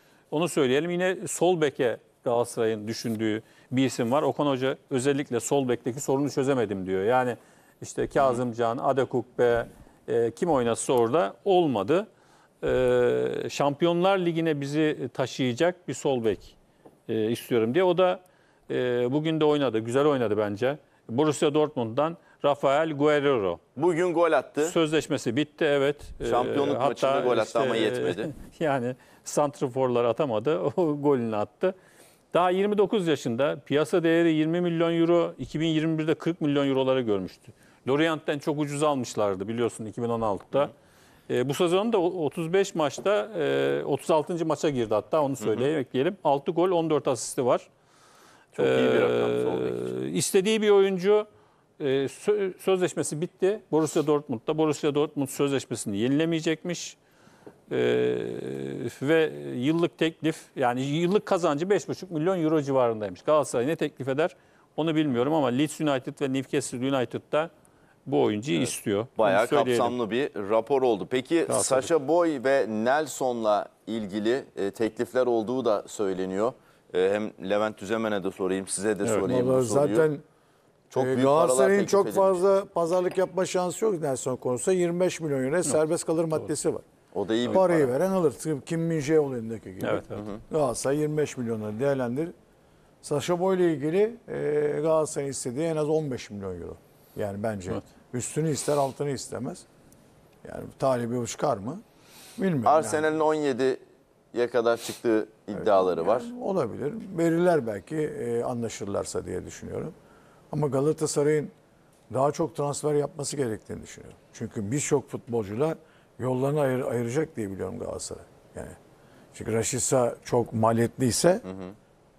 Onu söyleyelim. Yine sol beke Galatasaray'ın düşündüğü bir isim var. Okan Hoca özellikle sol bekteki sorunu çözemedim diyor. Yani işte Kazımcan, Adekukbe e, kim oynatsa orada olmadı. E, Şampiyonlar Ligi'ne bizi taşıyacak bir sol bek e, istiyorum diye. O da e, bugün de oynadı. Güzel oynadı bence. Borussia Dortmund'dan Rafael Guerrero. Bugün gol attı. Sözleşmesi bitti evet. E, Şampiyonluk maçında gol attı ama e, yetmedi. Yani santrforlar atamadı. O golünü attı. Daha 29 yaşında piyasa değeri 20 milyon euro 2021'de 40 milyon eurolara görmüştü. Lorient'ten çok ucuz almışlardı biliyorsun 2016'da. E, bu sezon da o- 35 maçta e, 36. maça girdi hatta onu söyleyeyim ekleyelim. 6 gol 14 asisti var. Çok iyi bir rakam Ee, bek için. istediği bir oyuncu e, sö- sözleşmesi bitti. Borussia Dortmund'da. Borussia Dortmund sözleşmesini yenilemeyecekmiş. E, ve yıllık teklif yani yıllık kazancı 5,5 milyon euro civarındaymış. Galatasaray ne teklif eder onu bilmiyorum ama Leeds United ve Newcastle United da bu oyuncuyu istiyor. Onu Bayağı kapsamlı bir rapor oldu. Peki Galatasaray. Sasha Boy ve Nelson'la ilgili e, teklifler olduğu da söyleniyor. E, hem Levent Düzemen'e de sorayım, size de Evet. sorayım Vallahi bu soruyu. zaten Çok e, büyük paralar Galatasaray'ın çok edilmiş. fazla pazarlık yapma şansı yok Nelson konusunda. 25 milyon euro serbest kalır maddesi var. O da iyi bir Parayı para. veren alır. Kim Min Jae olayındaki gibi. Evet, evet. Galatasaray 25 milyonları değerlendirir. Sasha Boy ile ilgili e, Galatasaray'ın istediği en az 15 milyon euro. Yani bence Evet. üstünü ister altını istemez. Yani talibi çıkar mı? Bilmiyorum. yani. Arsenal'in 17'ye kadar çıktığı iddiaları var. Olabilir. Verirler belki e, anlaşırlarsa diye düşünüyorum. Ama Galatasaray'ın daha çok transfer yapması gerektiğini düşünüyorum. Çünkü birçok futbolcuyla yollarını ayır, ayıracak diye biliyorum Galatasaray. Yani çünkü Raşitsa çok maliyetliyse